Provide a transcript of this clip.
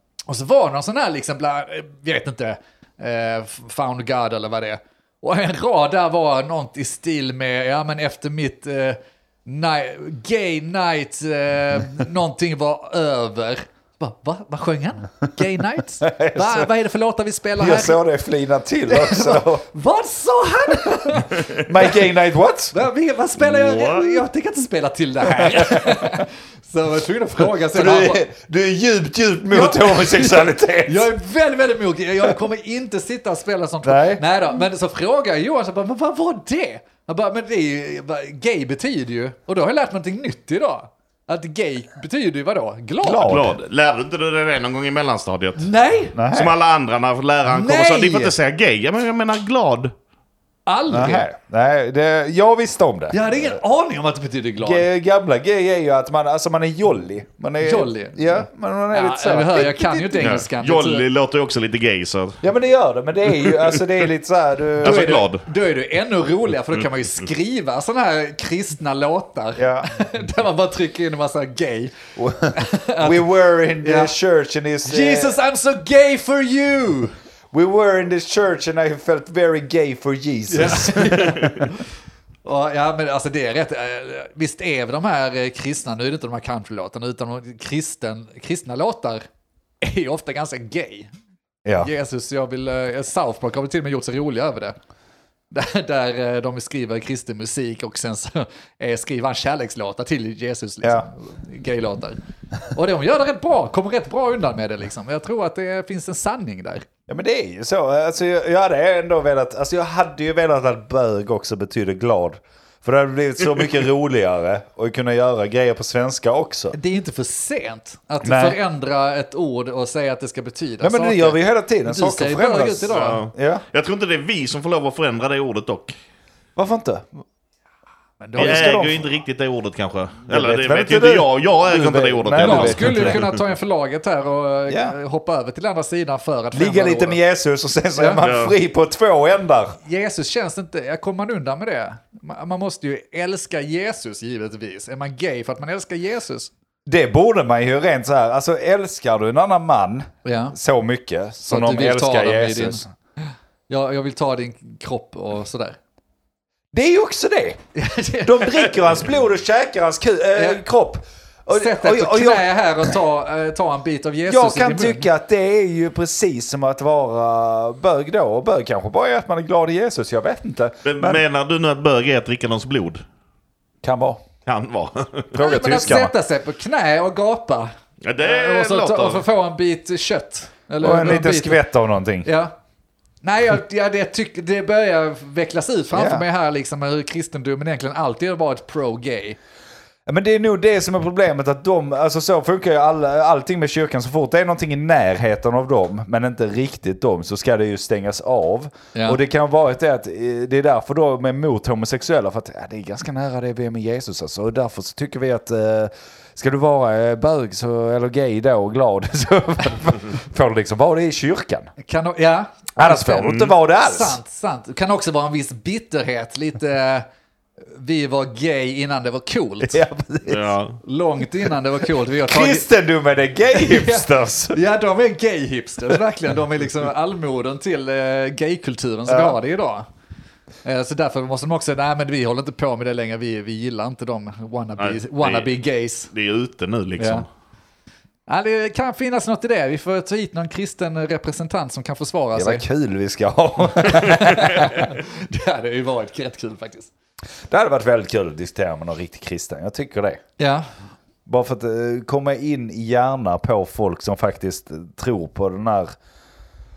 Och så var det någon sån här, liksom, bland, eh, vet inte, eh, found God eller vad det är. Och en rad där var något i stil med, ja men efter mitt eh, ni- gay night, eh, någonting var över. Va, va, vad sjöng han? Gay night? Va, vad är det för låtar vi spelar Jag här? såg dig flina till också. Vad sa han? My gay night what? Va, vi- vad spelar jag? What? Jag tänker inte spela till det här. så jag var tvungen att fråga. För sen du han bara- är, du är djupt, djupt mot homosexualitet. Jag är väldigt, väldigt mjuk. Jag kommer inte sitta och spela sånt. Nej. Nej då. Men så frågar jag Johan, så bara, men vad var det? Jag bara, men det är ju, jag bara, gay betyder ju, och då har jag lärt mig någonting nytt idag. Att gay betyder ju vadå? Glad? Glad. Glad. Lärde inte du dig det någon gång i mellanstadiet? Nej, Nej. Som alla andra när läraren kommer och säger Nej! ni får inte säga gay. Ja, men jag menar glad. aldrig. Nej, nej det, jag visste om det. Jag hade ingen aning om att det betyder glad. G- Gamla G är ju att man, alltså man är jolly. Man är, Jolly? Ja, men man är Ja, lite så. jag hör, jag kan ju inte engelskan. Det är tur. Jolly låter ju också lite gay så. Ja men det gör det, men det är ju alltså det är lite så här, du... Alltså Då är du- glad. Mm. Då är du ännu roligare för då kan man ju skriva sådana här kristna låtar. Ja. Där man bara trycker in en massa gay. We were in the Ja. church and this... eh, Jesus I'm so gay for you! We were in the church and I felt very gay for Jesus. Och, ja, men alltså det är rätt. eh, Visst är väl de här eh, kristna, nu är det inte de här countrylåtarna, utan de kristen, kristna låtar är ju ofta ganska gay. Ja. Jesus, jag vill, eh, South Park har väl till och med gjort sig roliga över det. Där, där eh, de skriver kristen musik och sen så eh, skriver han kärlekslåtar till Jesus. Liksom. Gaylåtar. Och de gör det rätt bra, kommer rätt bra undan med det liksom. Jag tror att det finns en sanning där. ja men det är ju så. Alltså, jag, jag hade ändå velat, alltså jag hade ju velat att bög också betyder glad. För det hade blivit så mycket roligare att kunna göra grejer på svenska också. Det är inte för sent att Nej. förändra ett ord och säga att det ska betyda Nej men det saker. gör vi ju hela tiden, Du saker ser bög förändras. ut idag. Ja. Ja, Jag tror inte det är vi som får lov att förändra det ordet dock. varför inte? Men då, Vi Ja, det ska äger de ju få. inte riktigt det ordet kanske. Eller det väl vet inte ju inte du. jag. Jag äger Du inte det vet- ordet. nej, heller. jag de vet skulle inte ju det. kunna ta en förlaget här och Ja. eh, hoppa över till andra sidan för att Ligga förändra lite med ordet. Jesus och sen så är man Ja. fri på två ändar. Jesus känns inte, jag kommer man undan med det? Man, man måste ju älska Jesus givetvis. Är man gay för att man älskar Jesus? Det borde man ju rent så här, alltså älskar du en annan man Ja. så mycket som att du de vill ta älskar dem i Jesus. din- Jag, jag vill ta din kropp och sådär. Det är ju också det. De dricker hans blod och käkar hans ku- äh, Ja. kropp. Och, Sätt och- dig på och knä jag, här och ta, eh, ta en bit av Jesus jag i kan din mun. tycka att det är ju precis som att vara bög då. Och bög kanske bara är att man är glad i Jesus, jag vet inte. Men, Men, menar du nu att bög är att dricka någons blod? kan vara. Kan vara. Fråga Men att tyskarna. sätta sig på knä och gapa. Ja, det och, så ta, och låter... få- få en bit kött. Eller Och en liten bit- skvätt av någonting. Ja. Nej, jag, jag, det, tyck, det börjar vecklas ut framför Ja. mig här liksom hur kristendomen egentligen alltid har varit pro-gay. Ja, Men det är nog det som är problemet att de, alltså så funkar ju all, allting med kyrkan. Så fort det är någonting i närheten av dem, men inte riktigt dem, så ska det ju stängas av. Ja. Och det kan vara det att eh, det är därför de är emot homosexuella, för att ja, det är ganska nära det vi är med Jesus alltså. Och därför så tycker vi att eh, ska du vara eh, bög så, eller gay då och glad så får du liksom vara det i kyrkan. Kan, de- ja, Annars får du inte vara det alls. Sant, sant. Det kan också vara en viss bitterhet, lite eh, vi var gay innan det var coolt. Ja, precis. Ja. Långt innan det var coolt. Vi har tagit... Kristendomen är gay hipsters. Ja, de är gay-hipsters, verkligen. De är liksom allmoden till eh, gaykulturen som vi har det idag. Eh, så därför måste de också, nej men vi håller inte på med det längre, vi, vi gillar inte de wannabe, Nej, det- wannabe gays. Det är ute nu liksom. Ja. Ja, det kan finnas något i det, vi får ta hit någon kristen representant som kan försvara Det sig. var kul vi ska ha. Det hade ju varit rätt kul faktiskt. Det hade varit väldigt kul att diskutera med någon riktig kristen. Jag tycker det. Ja, Bara för att eh, komma in i hjärnan på folk som faktiskt eh, tror på den här...